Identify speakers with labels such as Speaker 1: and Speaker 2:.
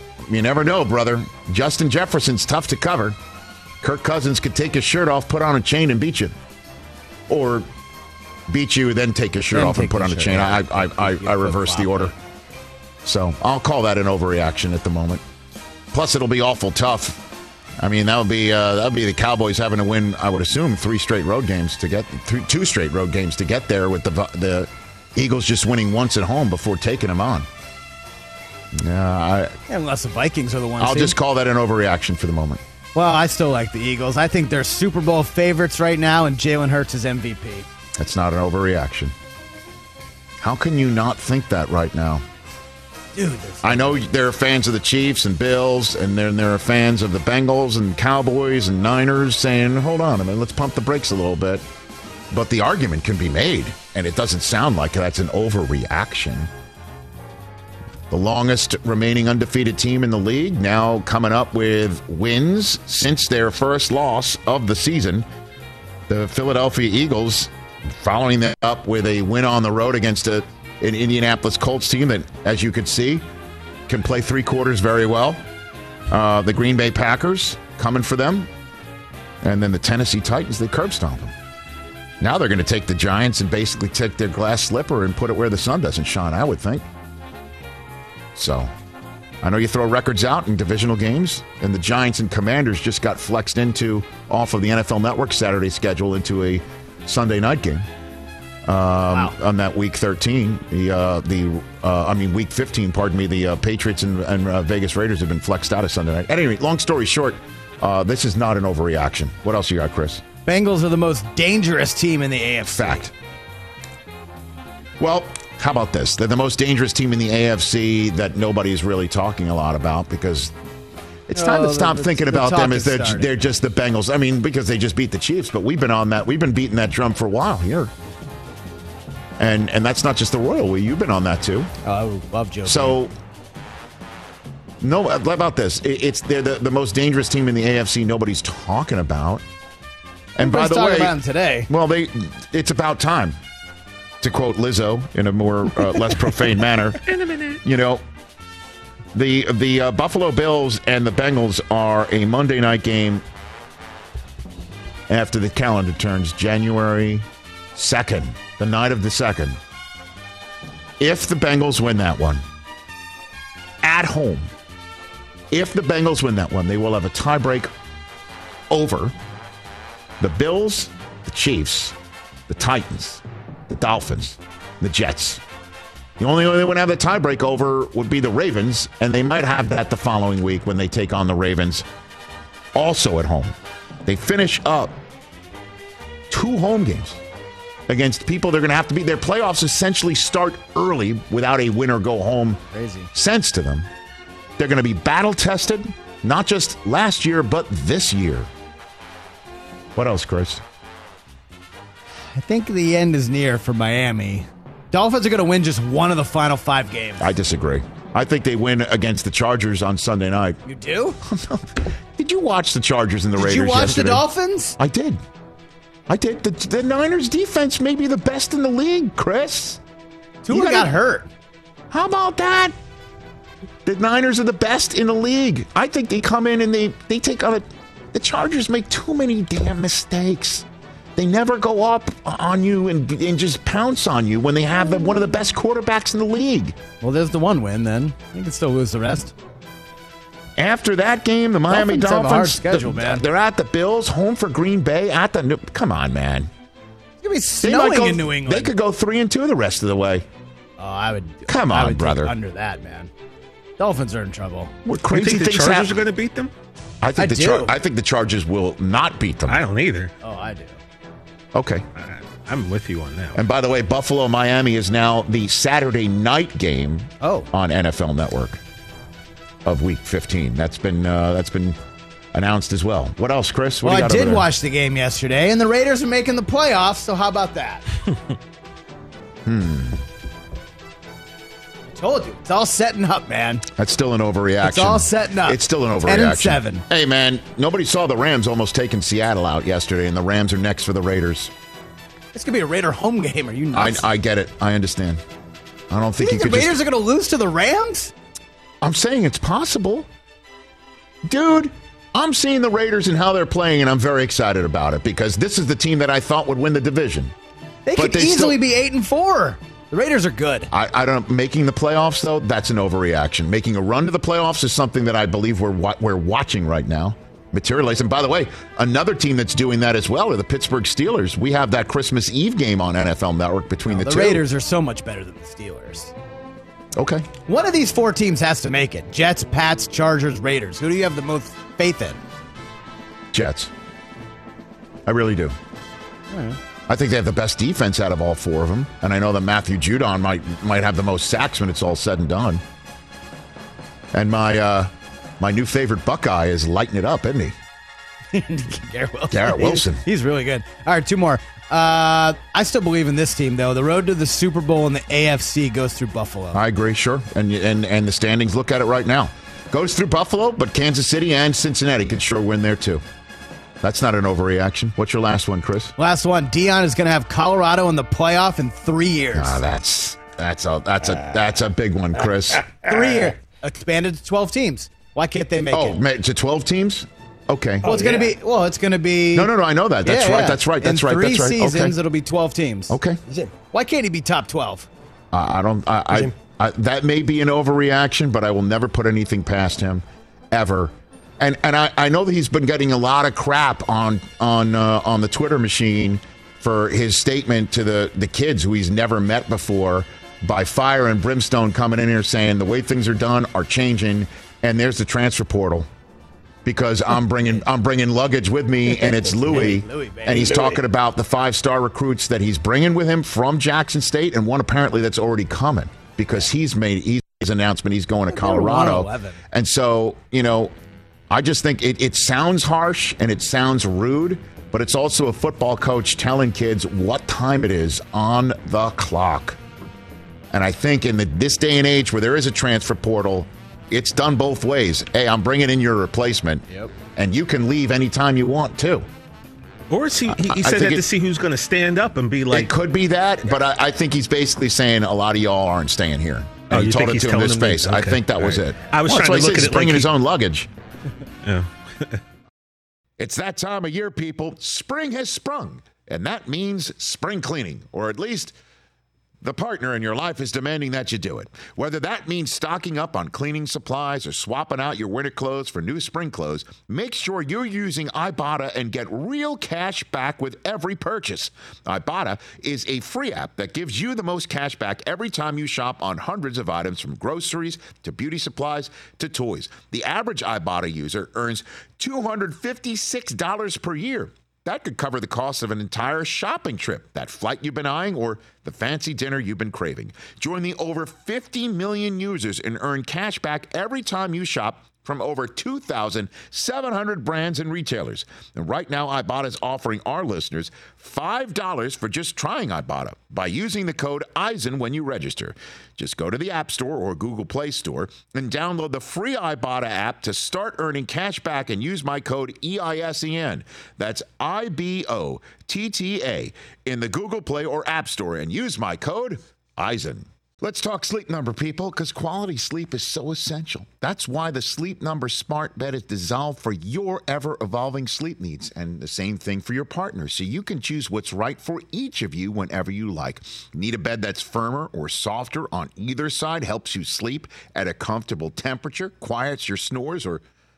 Speaker 1: you never know, brother. Justin Jefferson's tough to cover. Kirk Cousins could take his shirt off, put on a chain, and beat you. Or beat you, then take his shirt
Speaker 2: Then
Speaker 1: off and put on a chain. I, I, I, I reversed the order. So I'll call that an overreaction at the moment. Plus, it'll be awful tough. I mean, that would be uh, that would be the Cowboys having to win. I would assume three straight road games to get three, two straight road games to get there. With the the Eagles just winning once at home before taking them on. Yeah, I,
Speaker 2: Unless the Vikings are the ones.
Speaker 1: I'll just call that an overreaction for the moment.
Speaker 2: Well, I still like the Eagles. I think they're Super Bowl favorites right now, and Jalen Hurts is MVP.
Speaker 1: That's not an overreaction. How can you not think that right now? I know there are fans of the Chiefs and Bills, and then there are fans of the Bengals and Cowboys and Niners saying, hold on a minute, let's pump the brakes a little bit. But the argument can be made, and it doesn't sound like that's an overreaction. The longest remaining undefeated team in the league now coming up with wins since their first loss of the season. The Philadelphia Eagles following that up with a win on the road against a, an Indianapolis Colts team that, as you could see, can play three quarters very well. Uh, the Green Bay Packers coming for them. And then the Tennessee Titans, they curb stomp them. Now they're going to take the Giants and basically take their glass slipper and put it where the sun doesn't shine, I would think. So, I know you throw records out in divisional games, and the Giants and Commanders just got flexed into off of the NFL Network Saturday schedule into a Sunday night game um, on that week 13. The uh, the uh, I mean week 15. Pardon me. The uh, Patriots and, and uh, Vegas Raiders have been flexed out of Sunday night. At any rate, long story short, uh, this is not an overreaction. What else you got, Chris?
Speaker 2: Bengals are the most dangerous team in the AFC.
Speaker 1: Fact. Well, how about this? They're the most dangerous team in the AFC that nobody's really talking a lot about because it's time
Speaker 2: Oh,
Speaker 1: to stop
Speaker 2: the-
Speaker 1: thinking
Speaker 2: the
Speaker 1: about
Speaker 2: talk
Speaker 1: them
Speaker 2: is
Speaker 1: as they're,
Speaker 2: starting.
Speaker 1: they're just the Bengals. I mean, because they just beat the Chiefs, but we've been on that. We've been beating that drum for a while here. And and that's not just the royal we. You've been on that too.
Speaker 2: Oh, I love Joe.
Speaker 1: So, no, how about this? It- It's they're the, the most dangerous team in the AFC. Nobody's talking about. And by the way,
Speaker 2: about them today.
Speaker 1: well, they it's about time. To quote Lizzo in a more uh, less profane manner, in a minute. You know, the the uh, Buffalo Bills and the Bengals are a Monday night game after the calendar turns January second, the night of the second. If the Bengals win that one at home, if the Bengals win that one, they will have a tiebreak over the Bills, the Chiefs, the Titans, the Dolphins, the Jets. The only way they would have the tiebreak over would be the Ravens, and they might have that the following week when they take on the Ravens, also at home. They finish up two home games against people they're going to have to beat. Their playoffs essentially start early without a win or go home
Speaker 2: Crazy.
Speaker 1: sense to them. They're going to be battle tested, not just last year, but this year. What else, Chris?
Speaker 2: I think the end is near for Miami. Dolphins are going to win just one of the final five games.
Speaker 1: I disagree. I think they win against the Chargers on Sunday night.
Speaker 2: You do?
Speaker 1: Did you watch the Chargers and the
Speaker 2: Did
Speaker 1: Raiders Did
Speaker 2: you watch
Speaker 1: yesterday?
Speaker 2: the Dolphins?
Speaker 1: I did. I did. The, the Niners defense may be the best in the league, Chris.
Speaker 2: Tua got hurt.
Speaker 1: How about that? The Niners are the best in the league. I think they come in and they, they take on it. The Chargers make too many damn mistakes. They never go up on you and, and just pounce on you when they have the, one of the best quarterbacks in the league.
Speaker 2: Well, there's the one win then. You can still lose the rest.
Speaker 1: After that game, the Miami
Speaker 2: Dolphins have a
Speaker 1: Dolphins,
Speaker 2: hard schedule,
Speaker 1: the-
Speaker 2: man.
Speaker 1: They're at the Bills, home for Green Bay. At the New- come on, man.
Speaker 2: It's going to be
Speaker 1: They
Speaker 2: snowing
Speaker 1: go-
Speaker 2: in New England.
Speaker 1: They could go three and two the rest of the way.
Speaker 2: oh, I would.
Speaker 1: Come
Speaker 2: I
Speaker 1: on,
Speaker 2: would take
Speaker 1: brother.
Speaker 2: Under that, man. Dolphins are in trouble.
Speaker 1: What
Speaker 3: You
Speaker 1: crazy
Speaker 3: think the
Speaker 1: things
Speaker 3: Chargers
Speaker 1: happen?
Speaker 3: are going to beat them?
Speaker 1: I think
Speaker 2: I
Speaker 1: the Char- I think the Chargers will not beat them.
Speaker 3: I don't either.
Speaker 2: Oh, I do.
Speaker 1: Okay.
Speaker 3: I, I'm with you on that.
Speaker 1: And by the way, Buffalo Miami is now the Saturday night game
Speaker 2: Oh.
Speaker 1: on NFL Network of Week 15. That's been uh, that's been announced as well. What else, Chris? What
Speaker 2: Well, I did watch the game yesterday, and the Raiders are making the playoffs. So how about that? hmm. Told you, it's all setting up, man.
Speaker 1: That's still an overreaction.
Speaker 2: It's all setting up.
Speaker 1: It's still an
Speaker 2: 10 and
Speaker 1: overreaction.
Speaker 2: seven.
Speaker 1: Hey, man, nobody saw the Rams almost taking Seattle out yesterday, and the Rams are next for the Raiders.
Speaker 2: This gonna be a Raider home game. Are you
Speaker 1: I,
Speaker 2: nuts?
Speaker 1: I get it. I understand. I don't
Speaker 2: you
Speaker 1: think you,
Speaker 2: think the Raiders
Speaker 1: just.
Speaker 2: are gonna lose to the Rams?
Speaker 1: I'm saying it's possible. Dude, I'm seeing the Raiders and how they're playing, and I'm very excited about it because this is the team that I thought would win the division.
Speaker 2: They
Speaker 1: But
Speaker 2: could
Speaker 1: they
Speaker 2: easily
Speaker 1: still-
Speaker 2: be eight and four. The Raiders are good.
Speaker 1: I, I don't know. making the playoffs though. That's an overreaction. Making a run to the playoffs is something that I believe we're we're watching right now materialize. And by the way, another team that's doing that as well are the Pittsburgh Steelers. We have that Christmas Eve game on NFL Network between the,
Speaker 2: the
Speaker 1: two.
Speaker 2: Raiders are so much better than the Steelers.
Speaker 1: Okay.
Speaker 2: One of these four teams has to make it: Jets, Pats, Chargers, Raiders. Who do you have the most faith in?
Speaker 1: Jets. I really do. I think they have the best defense out of all four of them, and I know that Matthew Judon might might have the most sacks when it's all said and done. And my uh, my new favorite Buckeye is lighting it up, isn't he?
Speaker 2: Garrett Wilson.
Speaker 1: Garrett Wilson.
Speaker 2: He's, he's really good. All right, two more. Uh, I still believe in this team, though. The road to the Super Bowl in the AFC goes through Buffalo.
Speaker 1: I agree, sure. And and and the standings look at it right now. Goes through Buffalo, but Kansas City and Cincinnati could sure win there too. That's not an overreaction. What's your last one, Chris?
Speaker 2: Last one. Deion is going to have Colorado in the playoff in three years.
Speaker 1: Ah, that's that's a that's a that's a big one, Chris.
Speaker 2: three years. Expanded to 12 teams. Why can't they make
Speaker 1: oh,
Speaker 2: it?
Speaker 1: ma- to twelve teams? Okay.
Speaker 2: Well, it's going to be. Well, it's going to be.
Speaker 1: No, no, no. I know that. That's
Speaker 2: Yeah,
Speaker 1: right.
Speaker 2: yeah.
Speaker 1: That's right. That's
Speaker 2: In
Speaker 1: right.
Speaker 2: Three
Speaker 1: That's right.
Speaker 2: seasons,
Speaker 1: okay.
Speaker 2: it'll be 12 teams.
Speaker 1: Okay.
Speaker 2: Why can't he be top 12?
Speaker 1: Uh, I don't. I, I, I that may be an overreaction, but I will never put anything past him, ever. And and I, I know that he's been getting a lot of crap on on uh, on the Twitter machine for his statement to the the kids who he's never met before by fire and brimstone coming in here saying the way things are done are changing, and there's the transfer portal. Because I'm bringing I'm bringing luggage with me, and it's Louis,
Speaker 2: Louis,
Speaker 1: and he's talking about the five star recruits that he's bringing with him from Jackson State, and one apparently that's already coming because he's made he's his announcement he's going to Colorado, and so you know, I just think it, it sounds harsh and it sounds rude, but it's also a football coach telling kids what time it is on the clock. And I think in the, this day and age where there is a transfer portal, it's done both ways. Hey, I'm bringing in your replacement,
Speaker 2: Yep.
Speaker 1: and you can leave anytime you want too.
Speaker 3: Or is he? He, he said that
Speaker 1: it-
Speaker 3: to see who's going to stand up and be like,
Speaker 1: it could be that, but I, I think he's basically saying a lot of y'all aren't staying here. And
Speaker 3: Oh,
Speaker 1: he
Speaker 3: you
Speaker 1: told it to him in his face. I think that was it.
Speaker 3: I was
Speaker 1: Well,
Speaker 3: trying to look at
Speaker 1: he's
Speaker 3: it like
Speaker 1: bringing
Speaker 3: he-
Speaker 1: his own luggage.
Speaker 3: Yeah.
Speaker 1: It's that time of year, people. Spring has sprung, and that means spring cleaning, or at least the partner in your life is demanding that you do it. Whether that means stocking up on cleaning supplies or swapping out your winter clothes for new spring clothes, make sure you're using Ibotta and get real cash back with every purchase. Ibotta is a free app that gives you the most cash back every time you shop on hundreds of items from groceries to beauty supplies to toys. The average Ibotta user earns $256 per year. That could cover the cost of an entire shopping trip, that flight you've been eyeing, or the fancy dinner you've been craving. Join the over 50 million users and earn cash back every time you shop from over 2,700 brands and retailers. And right now, Ibotta is offering our listeners $5 for just trying Ibotta by using the code EISEN when you register. Just go to the App Store or Google Play Store and download the free Ibotta app to start earning cash back and use my code EISEN. That's I B O T T A in the Google Play or App Store and use my code EISEN. Let's talk sleep number, people, because quality sleep is so essential. That's why the Sleep Number Smart Bed is designed for your ever evolving sleep needs, and the same thing for your partner, so you can choose what's right for each of you whenever you like. Need a bed that's firmer or softer on either side, helps you sleep at a comfortable temperature, quiets your snores, or